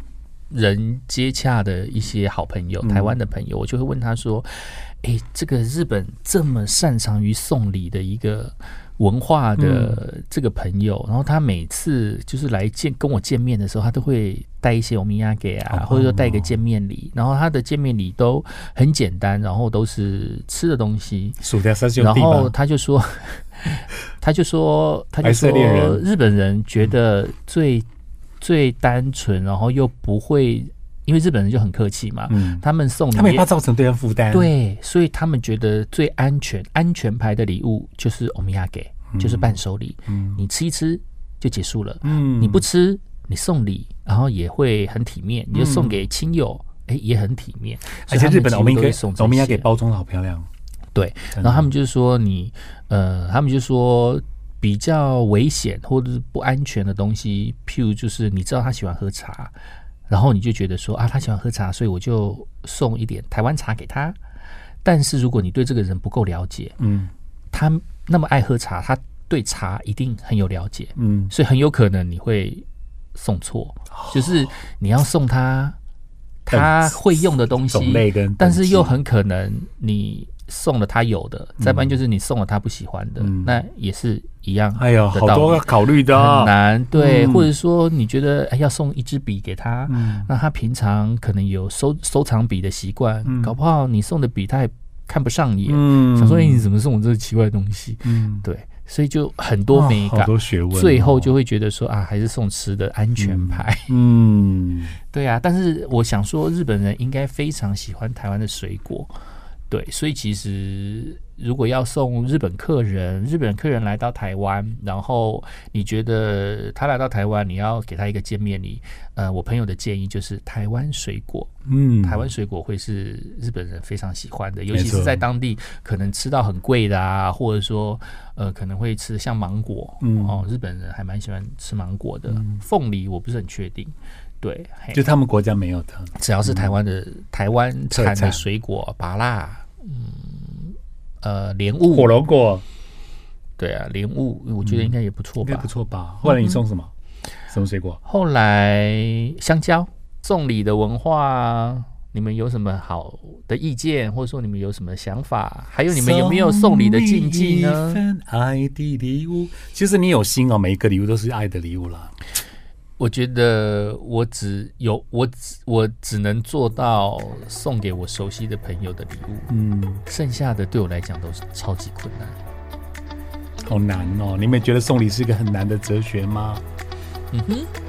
人接洽的一些好朋友，台湾的朋友，我就会问他说：“诶，这个日本这么擅长于送礼的一个文化的这个朋友，然后他每次就是来见跟我见面的时候，他都会带一些欧米亚给好啊，棒或者说带一个哦见面礼，然后他的见面礼都很简单，然后都是吃的东西，薯条三兄然弟后吧，他就说，他就说，他就白色说恋人日本人觉得最最单纯，然后又不会因为日本人就很客气嘛，嗯，他们送礼他们也怕也造成对方负担，，对，所以他们觉得最安全、安全牌的礼物就是欧米亚给，就是伴手礼，嗯你吃一吃就结束了。嗯，你不吃，你送礼，然后也会很体面，你就送给亲友，哎、也很体面。嗯而且日本的欧欧米米给送这欧米亚些给包装的好漂亮，对，嗯然后他们就是说你，呃，他们就说比较危险或者是不安全的东西，譬如就是你知道他喜欢喝茶，然后你就觉得说啊，他喜欢喝茶，所以我就送一点台湾茶给他。但是如果你对这个人不够了解，嗯他那么爱喝茶，他对茶一定很有了解，嗯，所以很有可能你会送错，就是你要送他他会用的东种西，类跟等级，但是又很可能你送了他有的，再不然就是你送了他不喜欢的，嗯那也是一样。哎呀，好多要考虑的很哦，难，对，嗯或者说你觉得、哎、要送一支笔给他，嗯那他平常可能有收收藏笔的习惯，嗯搞不好你送的笔他也看不上眼，嗯想说、哎、你怎么送我这个奇怪的东西？嗯，对，所以就很多美哇好感，多学问哦，最后就会觉得说啊，还是送吃的安全牌。嗯，对啊，但是我想说，日本人应该非常喜欢台湾的水果，对，所以其实如果要送日本客人，日本客人来到台湾，然后你觉得他来到台湾，你要给他一个见面礼，呃，我朋友的建议就是台湾水果，嗯，台湾水果会是日本人非常喜欢的，尤没其是错在当地可能吃到很贵的啊，或者说呃可能会吃像芒果，嗯哦，日本人还蛮喜欢吃芒果的，凤梨我不是很确定。对，嘿就他们国家没有的，只要是台湾嗯的、台湾产特产的水果，芭辣，嗯，呃，莲火雾，龙果对啊，莲雾，我觉得应该也不错嗯应该吧。不错吧？后来你送什么？什么水果？后来香蕉送礼的文化，你们有什么好的意见，或者说你们有什么想法？还哎有你们有没有送礼的禁送你忌一呢？份爱的礼物，其实你有心哦，每一个礼物都是爱的礼物啦。我觉得我只有我只我只能做到送给我熟悉的朋友的礼物，嗯，剩下的对我来讲都是超级困难。好难哦。你们觉得送礼是一个很难的哲学吗嗯哼，